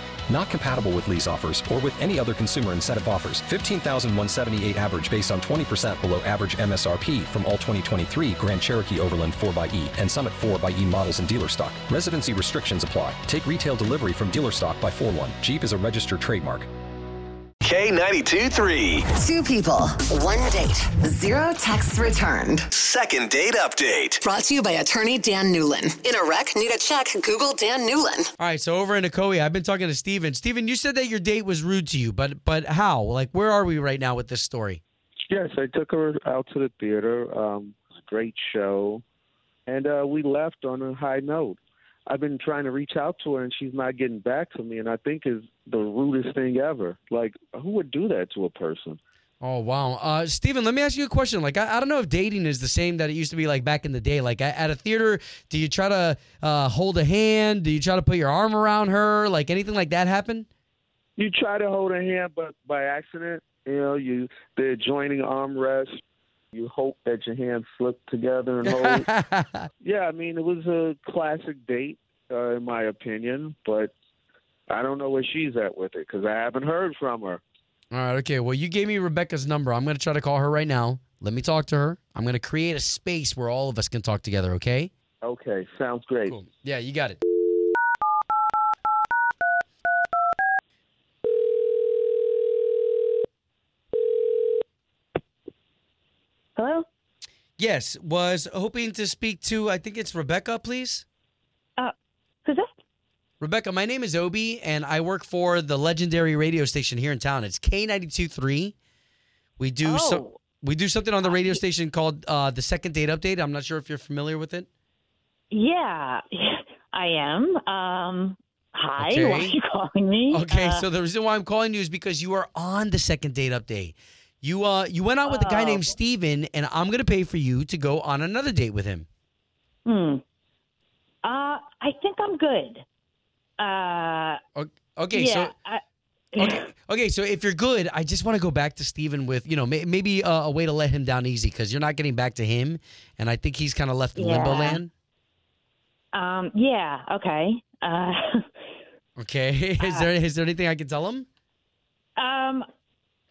Not compatible with lease offers or with any other consumer incentive offers. 15,178 average based on 20% below average MSRP from all 2023 Grand Cherokee Overland 4xE and Summit 4xE models in dealer stock. Residency restrictions apply. Take retail delivery from dealer stock by 4 1. Jeep is a registered trademark. K92 3. Two people, one date, zero texts returned. Second date update. Brought to you by attorney Dan Newlin. In a wreck, need a check, Google Dan Newlin. All right, so over in Ocoee, I've been talking to Steven. Steven, you said that your date was rude to you, but but how? Like, where are we right now with this story? Yes, I took her out to the theater. Um, it was a great show, and uh, we left on a high note. I've been trying to reach out to her, and she's not getting back to me. And I think is the rudest thing ever. Like, who would do that to a person? Oh wow, uh, Steven, let me ask you a question. Like, I, I don't know if dating is the same that it used to be like back in the day. Like a- at a theater, do you try to uh, hold a hand? Do you try to put your arm around her? Like anything like that happen? You try to hold her hand, but by accident, you know, you the adjoining armrest. You hope that your hands slip together and hold. yeah, I mean, it was a classic date, uh, in my opinion. But I don't know where she's at with it because I haven't heard from her. All right, okay. Well, you gave me Rebecca's number. I'm going to try to call her right now. Let me talk to her. I'm going to create a space where all of us can talk together, okay? Okay, sounds great. Cool. Yeah, you got it. Hello? Yes, was hoping to speak to, I think it's Rebecca, please. Uh, Who's this? Rebecca, my name is Obi, and I work for the legendary radio station here in town. It's K92.3. We do so, Oh. we do something on the radio station called uh, the Second Date Update. I'm not sure if you're familiar with it. Yeah, Uh, I am. Um, hi, why are Okay. you calling me? Okay, Uh, so the reason why I'm calling you is because you are on the second date update. You uh you went out with a guy Oh. named Steven and I'm gonna pay for you to go on another date with him. Oh. hmm. Uh, I think I'm good. Uh, O- Okay, yeah. I, so okay, okay, so if you're good, I just want to go back to Steven with you know may, maybe uh, a way to let him down easy because you're not getting back to him, and I think he's kind of left in limbo Yeah. land. um, yeah, okay. Uh, Okay, is there is there anything I can tell him? um,